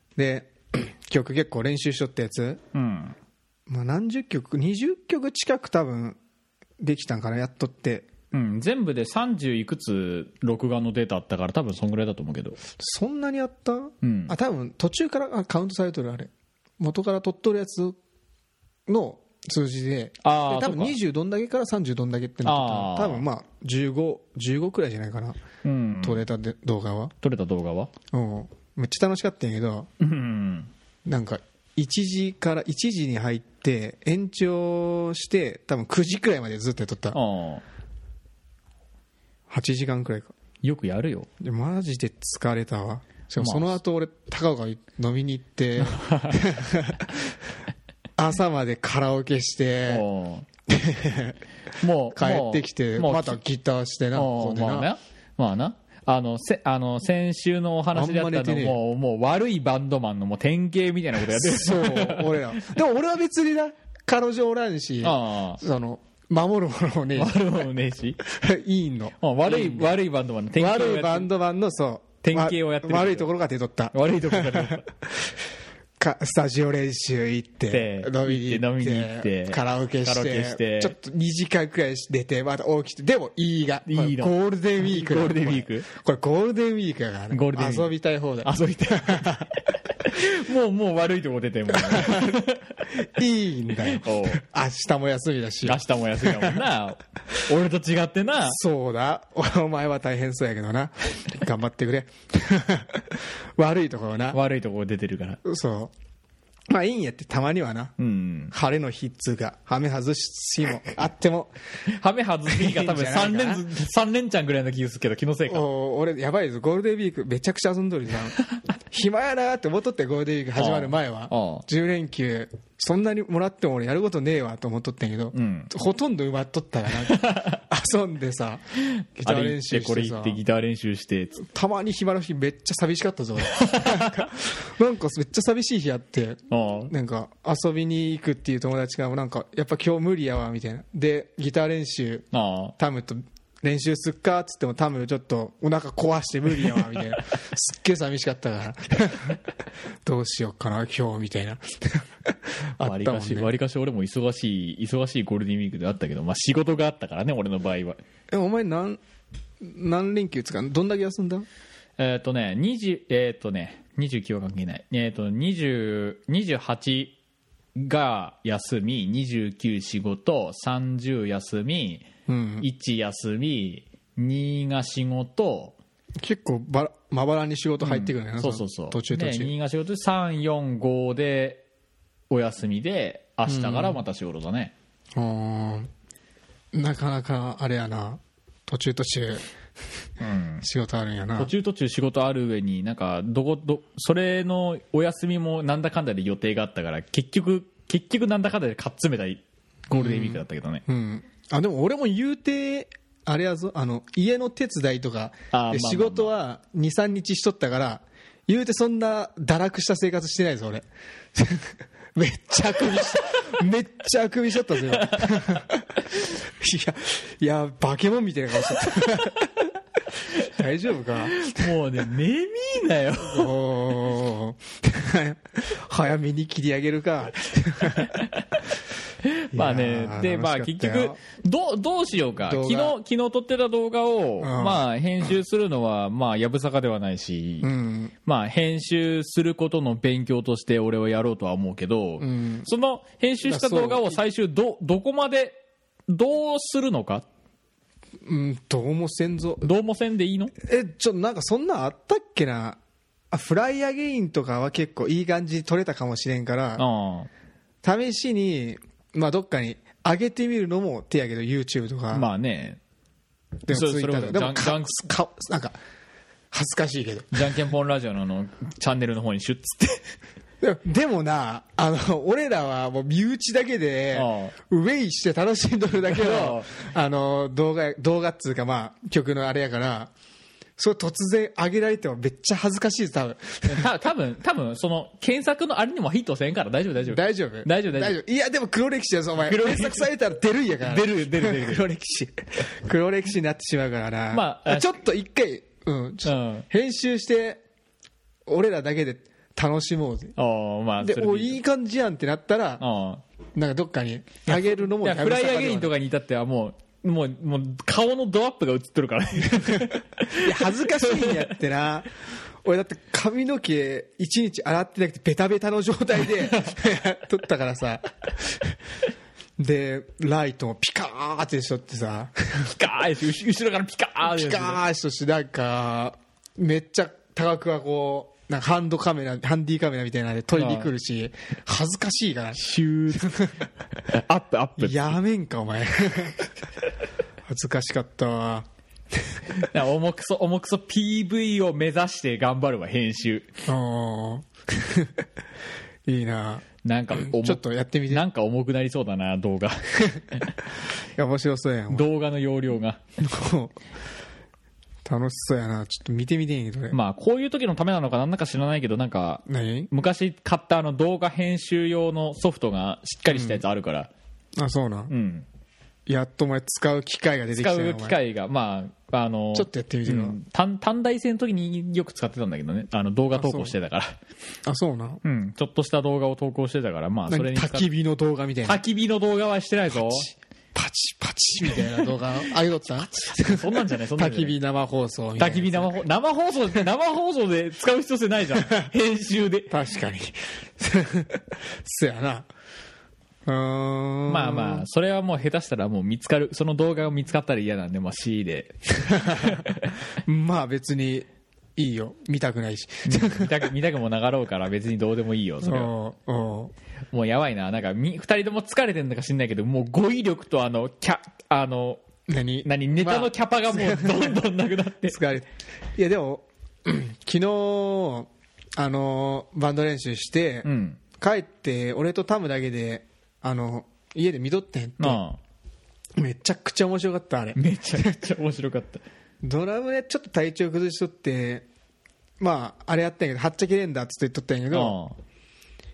で 曲結構練習しとったやつうん、まあ、何十曲20曲近く多分できたんかなやっとってうん、全部で30いくつ録画のデータあったから多分そんぐらいだと思うけどそんなにあった、んあ多分途中からあカウントされとるあれ元から取っとるやつの数字であーで多分そうか20どんだけから30どんだけってなってあーた多分まあ1515くらいじゃないかな、うん撮れたで動画は、撮れた動画はうん、めっちゃ楽しかったんやけどうんなんか1時から1時に入って延長して多分9時くらいまでずっとやっとったああ8時間くらいかよくやるよでマジで疲れたわしかもまあその後俺高岡に飲みに行って 朝までカラオケしああ てもう帰ってきてもうまたギターしてなもうここでまあななまあなあのせあの先週のお話であったあんまの寝てねえもうもう悪いバンドマンのもう典型みたいなことやってるそう俺らでも俺は別にな彼女おらんし あその守るものもねあ悪いもんねえしえ いいのあ悪い悪いバンドマンの典型をやって悪るいバンドマンのそう典型をやってるわ悪いところが出とった悪いとこから出た かスタジオ練習行ってで飲みに行行ってって飲みに行ってカラオケしてカラオケしてちょっと2時間くらい出てまた起きてでもいいがいいのまあゴールデンウィークだゴールデンウィークこれこれゴールデンウィークやからねゴールデンウィーク遊びたい方だ遊びたい もうもう悪いとこ出てもういいんだよおう 明日も休みだし明日も休みだもんな俺と違ってなそうだ お前は大変そうやけどな頑張ってくれ 悪いところな悪いとこ出てるからそうまあいいんやってたまにはなうん晴れの日っつうか雨外し日もあってもハメ外す日が多分いいんじゃない3かな連続三連チャンぐらいの気がするけど気のせいかおー俺やばいぞゴールデンウィークめちゃくちゃ遊ん どるじゃん暇やなーって思っとってゴールデンウィーク始まる前あはあああ10連休そんなにもらっても俺やることねえわと思っとったんやけど、んほとんど埋まっとったらなんか 遊んでさギタあーれ練行って習こしれて行っさてギター練習してつたまに暇の日めっちゃ寂し かったぞなんかなんかめっちゃ寂しい日あってああなんか遊びに行くっていう友達がなんかやっぱ今日無理やわみたいなでギター練習ああタムと練習すっかっつってもタムちょっとお腹壊して無理やわみ たいなすっげえ寂しかったから どうしようかな今日みた いなあわっりたもかんし、ねわりかし俺も忙しい、忙しいゴールデンウィークであったけど、まあ仕事があったからね、俺の場合は。えお前何何連休つかどんだけ休んだえっ、とね20えっ、とね29は関係ないえっ、と20 28が休み29仕事30休みうん、 1休み2が仕事結構ばらまばらに仕事入ってくるんだよね、そうそうそう途中途中、で2が仕事で345でお休みで明日からまた仕事だね、あーなかなかあれやな途中途中うん仕事あるんや途な中途中仕事ある上になんかどこどそれのお休みもなんだかんだで予定があったから結局結局なんだかんだでかっつめたゴールデンウィークだったけどね、うんあでも俺も言うてあれやぞあの家の手伝いとかあーでまあ仕事は23日しとったから言うてそんな堕落した生活してないぞ俺 めっちゃあくびしめっちゃあくびしちゃったぞ今 いやいや化け物みたいな顔しちゃった 大丈夫かもう ね寝みーなよおー 早めに切り上げるか まあねいやーでまあ楽し結かった局よどうどうしようか動昨画日昨日撮ってた動画を、んまあ編集するのはまあやぶさかではないし、うんまあ編集することの勉強として俺はやろうとは思うけど、んその編集した動画を最終どどこまでどうするのかうんどうもせんぞどうもせんでいいのえちょなんかそんなんあったっけなあフライアゲインとかは結構いい感じに撮れたかもしれんからあ試しに、まあ、どっかに上げてみるのも手やけど YouTube とあか、まあねでもそれ Twitter それこそとかでもジャかンかなんか恥ずかしいけどじゃんけんぽんラジオのあの チャンネルの方にシュッつ ってでもでもなあの俺らはもう身内だけでああウェイして楽しんどるだけのあの動画動画っつうかまあ曲のあれやからそれ突然上げられてもめっちゃ恥ずかしいです多分た多分多分その検索のあれにもヒットせんから大丈夫大丈夫 大丈夫大丈夫大丈いやでも黒歴史やぞお前黒歴検史索されたら出るんやから出る出る出る黒歴史黒歴史になってしまうからな、まああちょっと一回、うん、ちょっとうん編集して俺らだけで楽しもうぜ夫ああまあでそれおいいいい感じやんってなったあらあなんかどっかにあげるのいもやフライアゲインとかかに至ってはもうもうもう顔のドアップが映ってる からねいや恥ずかしいんやってな俺だって髪の毛一日洗ってなくてベタベタの状態で 撮ったからさでライトもピカーってしとってさ ピカーって後後ろからピカーってピやつカーしとしてなんかめっちゃ高くはこうなんかハンドカメラハンディカメラみたいなので撮りに来るし恥ずかしいからシューアップアップやめんかお前恥ずかしかったわ重くそ重くそ PV を目指して頑張るわ編集ああ いいななんか重くちょっとやってみてなんか重くなりそうだな動画いや面白そうやん動画の容量がもう 楽しそうやなちょっと見てみてんやけどね、まあこういう時のためなのかなんだか知らないけどなんか何昔買ったあの動画編集用のソフトがしっかりしたやつあるから、あそうなん、うんやっとお前使う機会が出てきた使よう機お前会がまああのちょっとやってみてうよ、ん短短大生の時によく使ってたんだけどねあの動画投稿してたからあそうなんう、ん、ちょっとした動画を投稿してたからまあそれ何に使っ焚き火の動画みたいな焚き火の動画はしてないぞパチパチみたいな動画あげとったそんなんじゃないそんなん焚じゃきない火生放送みたい焚なき火生放生放送で生放送で使う必要性 ないじゃん編集で確かに そやなうーんまあまあそれはもう下手したらもう見つかるその動画が見つかったら嫌なんでまあ C でまあ別にいいよ見たくないし 見たく見たくもなかろうから別にどうでもいいよそれはおうおうもうやばいななんかみ二人とも疲れてるのか知んないけどもう語彙力とあのキャあの何何ネタのキャパがもうどんどんなくなって 疲れいやでも うん昨日あのバンド練習して、うん帰って俺とタムだけであの家で見とってんってああめちゃくちゃ面白かったあれめちゃくちゃ面白かったドラムでちょっと体調崩しとってまああれやったんやけどはっちゃけれんだっつって言っとったんやけどあ